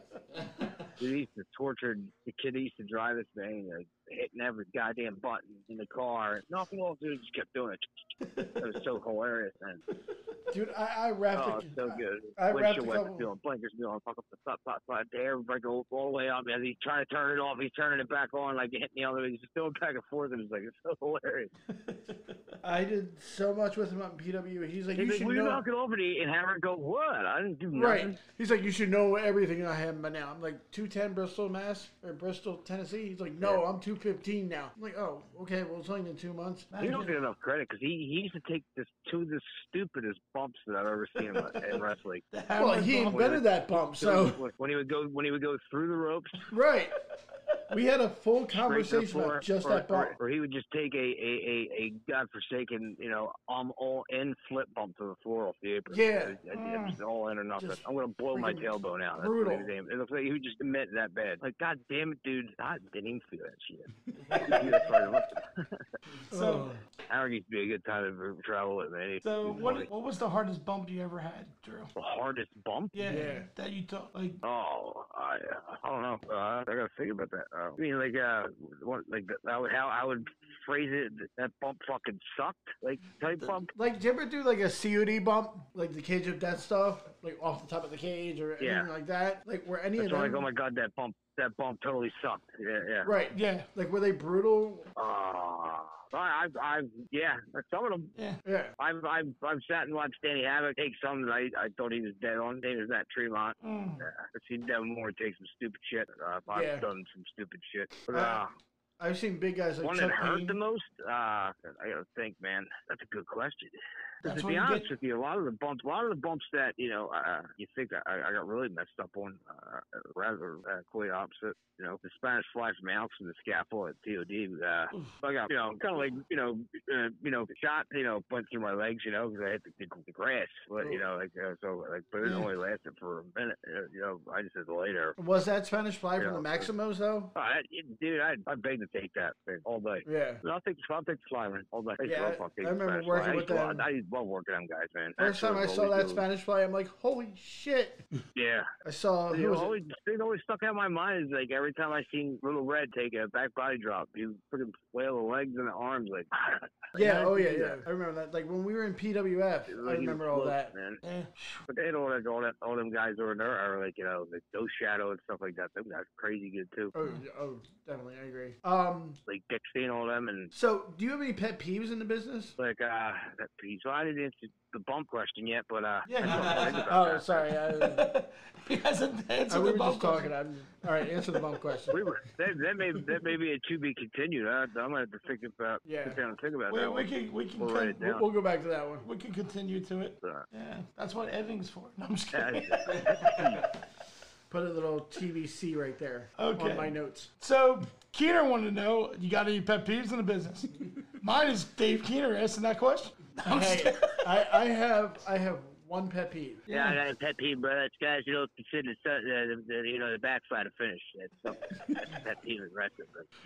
Dude, he used to torture the kid. He used to drive this thing, like, hitting every goddamn button in the car. Nothing else. Dude, just kept doing it. It was so hilarious, man. dude, I, I wrapped Oh, it. it's so good. I wrapped Windshield a wipers couple- doing blinkers doing fuck up the top top side there. Everybody go all the way up as he's trying to turn it off. He's turning it back on like hitting the other. He's just going back and forth and it's like it's so hilarious. I did so much with him up in PW. He's like, He's you like, should will you know. knock it over to you? And Hammer go, what? I didn't do nothing. Right. He's like, you should know everything I have by now. I'm like, 210 Bristol, Mass, or Bristol, Tennessee. He's like, no, I'm 215 now. I'm like, oh, okay, well, it's only been two months. You don't get enough credit because he, he used to take this two of the stupidest bumps that I've ever seen in, in wrestling. Well, he invented that bump, so. When- when he would go when he would go through the ropes, Right. We had a full Breaker conversation for- about just or, that bump. Or, or he would just take a a, a, a godforsaken, you know, I'm all in flip bump to the floor off the apron. Yeah. Mm. It- it- it was all in or nothing. Just I'm gonna blow my freaking tailbone out. That's brutal. what he was aiming- It looks like he would just admit that bad. Like, god damn it, dude, I didn't even feel that shit. He knew that's why he looked at it. So, Howard used to be a good time to travel with, man. He- so he- what? What was the hardest bump you ever had, Drew? the hardest bump? Yeah, that you took. Like, Oh, I, I don't know. Uh, I gotta think about that. Uh, I mean, like, uh, what, like how, how I would phrase it? That bump fucking sucked, like type bump. Like, did you ever do like a COD bump, like the cage of death stuff, like off the top of the cage or anything Yeah. like that? Like, were any It's of like, them oh my god, that bump, that bump totally sucked. Yeah, yeah. right? yeah, Like, were they brutal? Ah, I, I've, I've, yeah, some of them. yeah. Yeah. I've, I've, I've sat and watched Danny Havoc take some that I, I thought he was dead on. Same as that Tremont. Mm. Yeah, I've seen Devin Moore take some stupid shit. Uh, I've Yeah. done some stupid shit. But, Uh, uh, I've seen big guys like One that Chuck hurt Payne. the most? Uh, I gotta think, man. That's a good question. 'Cause That's to what be you honest get. with you, a lot of the bumps, a lot of the bumps that you know, uh, you think I, I got really messed up on, uh, rather uh, quite opposite. You know, the Spanish fly from Alex and the scaffold at TOD. Uh, I got you know, kind of like you know, uh, you know, shot, you know, punch through my legs, you know, because I hit the, the, the grass, but you know, like uh, so, like, but it only lasted for a minute. Uh, you know, I just had to lay there. Was that Spanish Fly from Yeah. the Maximos though? Oh, I, dude, I I beg to take that thing all day. Yeah. No, I'll take, I'll take Slimer. All day. Yeah, I'll fucking I remember Slimer. working with I used to- them. I used to love working with them guys, man. First That's time I what saw we that do. Spanish Fly, I'm like, holy shit! Yeah. I saw You who know, Oh, was it? always, thing that always stuck out in my mind is like every time I seen Little Red take a back body drop, you freaking flail the legs and the arms like. Yeah, oh yeah, do yeah. I remember that. Like when we were in PWF, I like, you remember all look, that. man. Yeah. But they had all that, all that, all them guys over there are like you know, the Ghost Shadow and stuff like that. Them guys are crazy good too. Oh, yeah, oh, definitely, I agree. Um, Like Dixie and all them, and so do you have any pet peeves in the business? like uh, that piece. Well, I didn't answer the bump question yet, but uh, Yeah. I just wanna think about Oh, that. sorry, I, Eh. he hasn't I answered the we were just bump. talking. I'm, all right, answer the bump question. We were, that, that may that may be a to be continued. I, I'm gonna have to think about Yeah. sit down and think about We, that. we one. can we can We'll write con- it we down. We'll go back to that one. we can continue to it. Uh, Yeah, that's what editing's for. No, I'm just kidding. Put a little TBC right there Okay. on my notes. So Keener wanted to know, you got any pet peeves in the business? Mine is Dave Keener asking that question. I'm just Hey, kidding. I, I have I have one pet peeve. yeah, I got a pet peeve, but it's guys who don't consider the, uh, the, the you know the backside of finish. That's something- that's a pet peeve in wrestling.